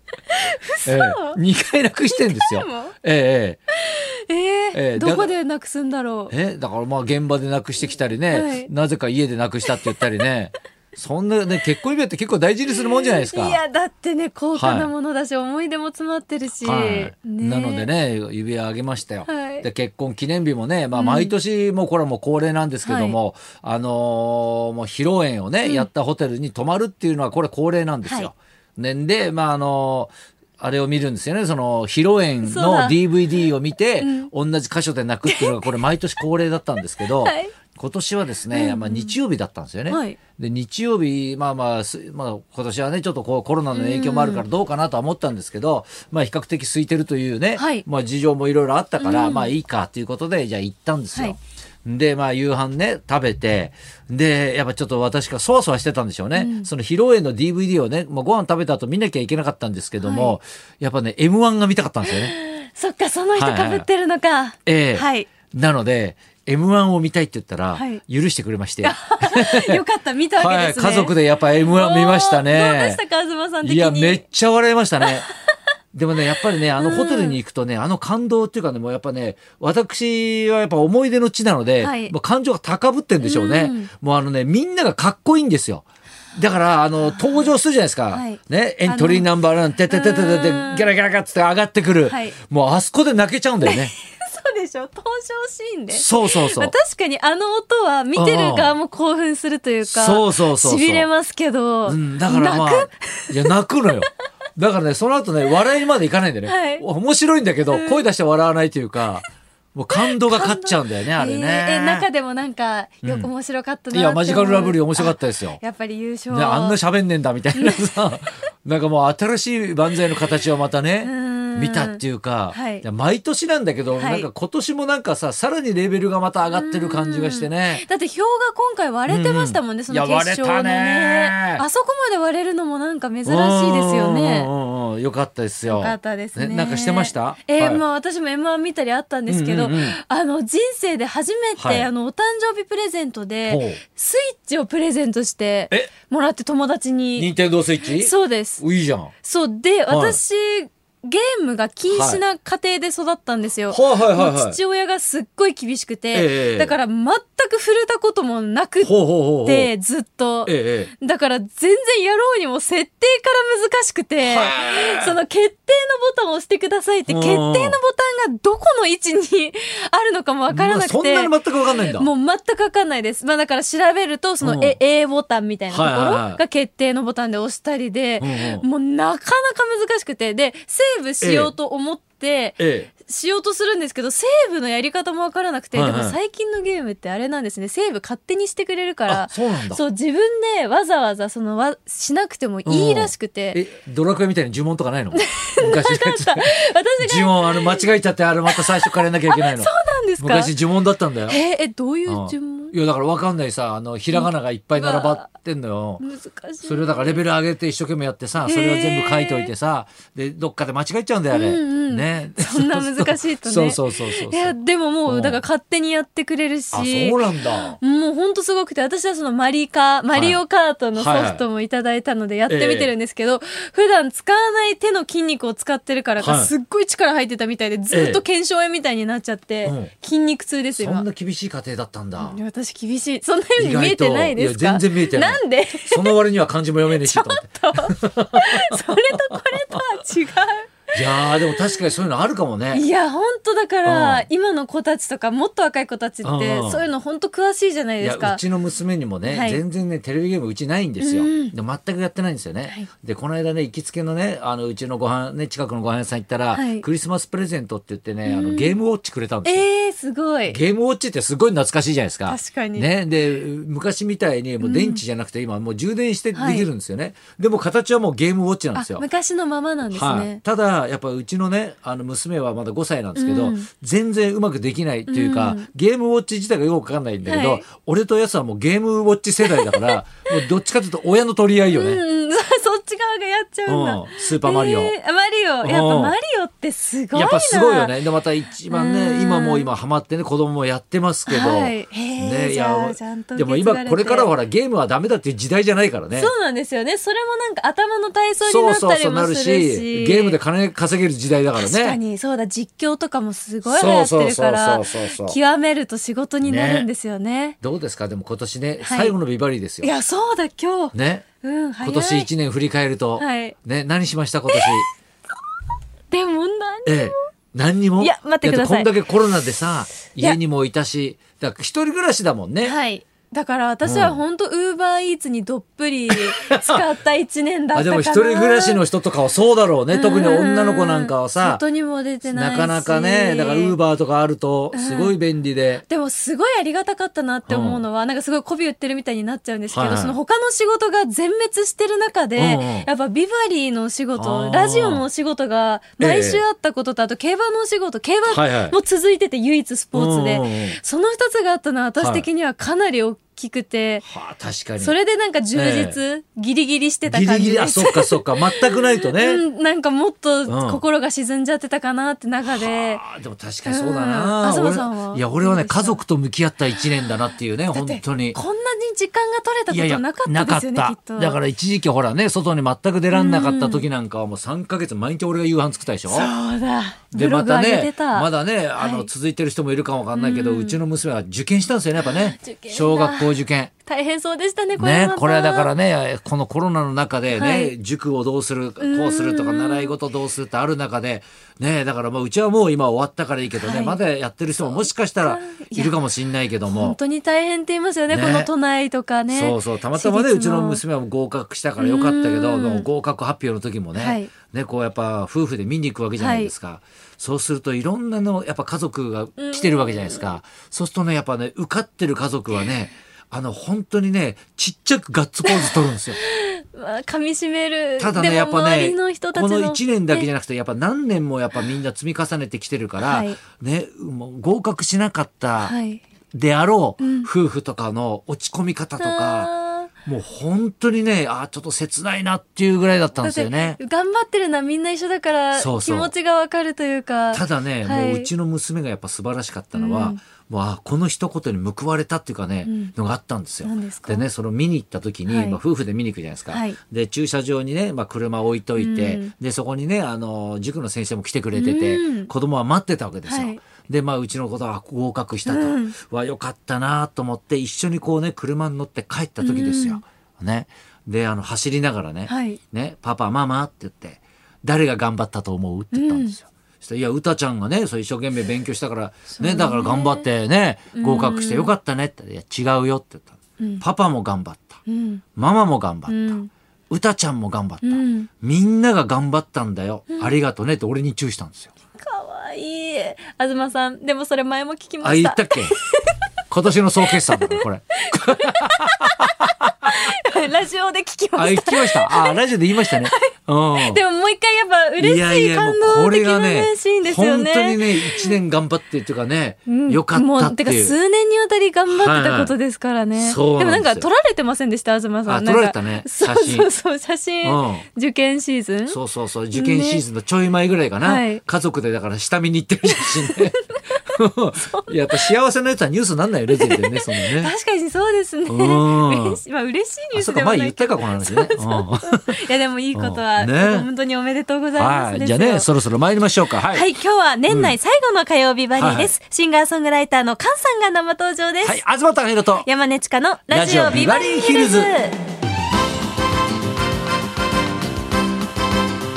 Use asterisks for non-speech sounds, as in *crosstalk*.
ええ、2回なくしてんですよ二回も。ええーえーだどこでなくすんだろえうええだからまあ現場でなくしてきたりね、はいなぜか家でなくしたって言ったりねそんなね結婚指輪って結構大事にするもんじゃないですか。いやだってね高価なものだし、思い出も詰まってるし、はい、ねなのでね指輪あげましたよ、はいで結婚記念日もね、まあ、毎年もうこれはもう恒例なんですけども、あのーもう披露宴をね、やったホテルに泊まるっていうのはこれ恒例なんですよ。はね、でまああのーあれを見るんですよねその披露宴そうのだ DVD を見て、同じ箇所で泣くっていうのがこれ毎年恒例だったんですけど、 *laughs* はい今年はですね、まあ、日曜日だったんですよね。はいで日曜日、まあまあ、すまあ、今年はね、ちょっとこうコロナの影響もあるからどうかなとは思ったんですけど、まあ比較的空いてるというね、はいまあ事情もいろいろあったから、うんまあいいかということで、じゃあ行ったんですよ。はいで、まあ夕飯ね、食べて、で、やっぱちょっと私がそわそわしてたんでしょうね。その披露宴の DVD をね、まあ、ご飯食べた後見なきゃいけなかったんですけども、やっぱね、M1 が見たかったんですよ *laughs* ね。そっかその人はいはいかぶってるのか、はいええ *laughs* なので、M1 を見たいって言ったらはい、許してくれま *laughs* して。よかった見たわけはでい、すね、家族でやっぱ M1 見ましたおーどうでねし。たか東さん的にいや、めっちゃ笑いましたね。でもね、やっぱりね、あのホテルに行くとね、あの感動っていうかね、もうやっぱね、私はやっぱ思い出の地なので、はいもう感情が高ぶってんでしょうね。うんもうあのね、みんながかっこいいんですよ。だから、あの、登場するじゃないですか。はいね、エントリーナンバーなんてててててて、ギうんャラギャラギャラって上がってくる。はいもうあそこで泣けちゃうんだ *laughs* よね。 *laughs* そうでしょ登場シーンでそうそうそまうあ、。確かにあの音は見てる側も興奮するというか、そうそうそうそうしびれますけど、うん、だからま泣あ、いや、泣くのよ。だからね、その後ね、笑いにまでいかないんだよね。はいお面白いんだけど、声出して笑わないというか、もう感動が勝っちゃうんだ *laughs* よね、くあれね。えーえー中でもなんか、よく面白かったなって思ういや、マジカルラブリー面白かったですよ。やっぱり優勝。ね、あんな喋んねえんだみたいな *laughs* さ、なんかもう新しい万歳の形をまたねう、ん見たっていうか、はいや毎年なんだけど、はいなんか今年もなんかさ、さらにレベルがまた上がってる感じがしてね。だって票が今回割れてましたもんね、うんその決勝のねいや割れたねあそこまで割れるのもなんか珍しいですようね。んうんうんうんよかったですよ。よかったですねなんかしてましたえーはいまあ私も M1 見たりあったんですけど、うんうんうんあの人生で初めて、はいあのお誕生日プレゼントほうでスイッチをプレゼントしてえもらって友達に任天堂スイッチそうです。いいじゃん。はそうで、はい私ゲームが禁止な家庭で育ったんですよ。いはいはいもはうい。父親がすっごい厳しくて、ええだから全く触れたこともなくっほうほうほうほう。て、ずっと。ええだから全然やろうにも設定から難しくてはあ、その決定のボタンを押してくださいって、うん決定のボタンがどこの位置にあるのかもわからなくそんてなに。全く分かんないんだ。もう全くわかんないです。まあだから調べると、そのうん A, A ボタンみたいなとこはいはいはろいが決定のボタンで押したりでうん、うんもうなかなか難しくて、で、セーブしようと思って、えしようとするんですけど、セーブのやり方もわからなくて、はいはいでも最近のゲームってあれなんですね、セーブ勝手にしてくれるかえあら、そうなんだ。そう、自分でわざわざ、その、わ、しなくてもいいらしくて。え、ドラクエみたいに呪文とか *laughs* ないの昔のやつ。さ私が呪文、あ *laughs* の、間違えちゃって、あれまた最初からやんなきゃいけないの。なんですか昔呪文だったんだよ。えーえ、どういううん呪文いやだから分かんないさあのひらがながいっぱい並ばってんのよ。難しいそれをだからレベル上げて一生懸命やってさそれを全部書いておいてさでどっかで間違えちゃうんだよあれ。うんうんね、そんな難しいと *laughs* ねそうそうそうそうそういやでももううんだから勝手にやってくれるしあそうなんだ。もうほんとすごくて私はそのマリカマリオカートのソフトもいただいたのでやってみてるんですけど、普段使わない手の筋肉を使ってるからか、はいすっごい力入ってたみたいでずっと腱鞘炎みたいになっちゃって、うん筋肉痛ですそ今んな厳しい家庭だったんだ。いや私厳しいそんなように見えてないで意外すかといや全然見えてないんでその割には漢字も読めねえしと思 *laughs* って。それとこれと *laughs* は違ういやーでも確かにそういうのあるかもね。いや本当だかうらん今の子たちとかもっと若い子たちっうてんそういうの本当詳しいじゃないいでやすうか。ちの娘にもね、はい全然ねテレビゲームうちないんですよ、うんで全くやってないんですよね、はいでこの間ね行きつけのねあのうちのご飯ね近くのご飯屋さん行ったら、はいクリスマスプレゼントって言ってねあうのんゲームウォッチくれたんですよ、えー、すごい。ゲームウォッチってすごい懐かしいじゃないですか。確かにね。で、昔みたいにもう電池じゃなくて、今もう充電してできるんですよね。でも形はもうゲームウォッチなんあですよ。昔のままなんですはいね。ただやっぱうちのねあの娘はまだ5歳なんですけど、うん全然うまくできないというか、うんゲームウォッチ自体がよくわかんないんだけど、はい俺とやつはもうゲームウォッチ世代だから *laughs* もうどっちかというと親の取り合いようんね。うん、 *laughs* そっち側がやっちゃうんだ。うんスーパーマリオえーあマリオ。やっうぱんマリオってすごいな。やっぱすごいよ。ね。でまた一番うんね今もう今ハマってね子供もやってますけど、はい。へーねじゃあちゃんとで受もけ継がれて今これからはほらゲームはダメだっていう時代じゃないからね。そうなんですよね。それもなんか頭の体操になったりもするし。ゲームで金稼げる時代だからね。確かにそうだ実況とかもすごい流行ってるからそうそうそうそうそう極めると仕事になるんですよねどうですかでも今年ね、はい最後のビバリーですいよ。やそうだ今日、ね。うん早い今年一年振り返ると、はいね何しました今年。でもなんええ何にもいや待ってくださいってこんだけコロナでさいや家にもいたしだから一人暮らしだもんね、はいだから私は本当ウーバーイーツにどっぷり使った一年だっあでたかなも一人暮らしの人とかはそうだろうね特に女の子なんかはさ外にも出てないしなかなかねだからウーバーとかあるとすごい便利で、でもすごいありがたかったなって思うのは、なんかすごい媚び売ってるみたいになっちゃうんですけど、はいはいその他の仕事が全滅してる中で、うんうんやっぱビバリーのお仕あ事、ーラジオのお仕事が毎週あったことと、あと競馬のお仕事、競はいは馬いも続いてて唯一スポーツで、うんうんうんその二つがあったのは私的にはかなり大きくて、はあ確かにそれでなんか充実、ギリギリしてたギ感リギじリであす。そっかそっか全くないとね、うん、なんかもっとうん心が沈んじゃってたかなって中で、あーでも確かにそうだな、うん東さんは俺いや俺はどうねでした家族と向き合った一年だなっていうねだっ本て当にこんなに時間が取れたいやいこやとなかったですよねなきっとだから一時期ほらね外に全く出らんなかった時なんかはもう3か月毎日俺が夕飯作ったでしょそうだ。でブロまグた上げてねた。まだねあはのい続いてる人もいるかもわかんないけど、うちの娘は受験したんですよねやっぱね受験だ小学校受験大変そうでしたね、これねまたこれはだからねこのコロナの中でね、はい塾をどうするこうするとかうん習い事どうするってある中でねだからまあうちはもう今終わったからいいけどね、はいまだやってる人ももしかしたらいるかもしれないけど本も。当に大変って言いますよね、ねこの都内とかね。そうそうたまたまね私う立ちの。娘は合格したからよかったけどうんでも合格発表の時もね,、はいねこうやっぱ夫婦で見に行くわけじゃないですか、そうするといろんなのやっぱ家族が来てるわけじゃないですか、そうするとねやっぱね受かってる家族はねあの本当にねちっちゃくガッツポーズ取るんです *laughs* よ。まあ、噛み締める。ただでねもやっぱ周ねりの人たちこの1年だけじゃゃなくてやっぱ何年もやっぱみんな積み重ねてきてるから、はいね、もう合格しなかったはい。であろう、うん夫婦とかの落ち込み方とか、あもう本当にねあーちょっと切ないなっていうぐらいだったーんですよね。だって頑張ってるのはみんな一緒だから、そうそう気持ちがわかるというか。ただね、はいもううちの娘がやっぱ素晴らしかったのは、うんもうあこの一言に報われたっていうかね、うんのがあったんですよ。何ですかでねその見に行った時に、はいまあ、夫婦で見に行くじゃないですか。はいで駐車場にね、まあ、車置いといて、うんでそこにねあの塾の先生も来てくれてて、うん子供は待ってたわけですよ。はいでまあうちの子とは合格したと、うんはよかったなと思って一緒にこうね車に乗って帰った時ですよ。ね、であの走りながらね、はい。ね、パパ、ママって言って、誰が頑張ったと思うって言ったんですよ。そしたらいや、うたちゃんがね、そう一生懸命勉強したから、うね、ねだから頑張ってね、合格してよかったねって言ったらいや、違うよって言ったの、うんパパも頑張った。うん。ママも頑張っうた。ん。うたちゃんも頑張った。うん。みんなが頑張ったんだよ。ありがとうねって俺に注意したんですよ。かわいい。東さん、でもそれ前も聞きまあ、し言た。ったっ *laughs* け今年の総決算だから、これ。ラジオで聞きまあ、し聞た。きました。あ、ラジオで言いましたね。うん。でももう一回やっぱか嬉しいやいやもう感動これ的がな、ねね、シーンですよね。本当にね1年頑張ってっていうかね、うんよかったもっうててかいう。数年にわたり頑張ってたことですからね、はいはいそうでもななんんですよか撮られてませんでした東さんあなんか撮られたねそうそうそう写真、うん受験シーズンそうそうそう受験シーズンのちょい前ぐらいかな、ねはい家族でだから下見に行ってる写 *laughs* 真ねいややっぱ幸せなやつはニュースになんないよね全然ねそのね *laughs* 確かにそうですねう嬉んしいまあ嬉しいあニューそうスかでもな前い言ったかこの話ねういやでもいいことは、うんね本当におめでとうござんいますはいですじゃよあねそろそろ参りましょうかはい、はい、今日は年内最後の火曜日バリーです、シンガーソングライターの菅さんが生登場です、はい、東貴弘と山根千佳のラジオビバリーヒルズラジオビバリー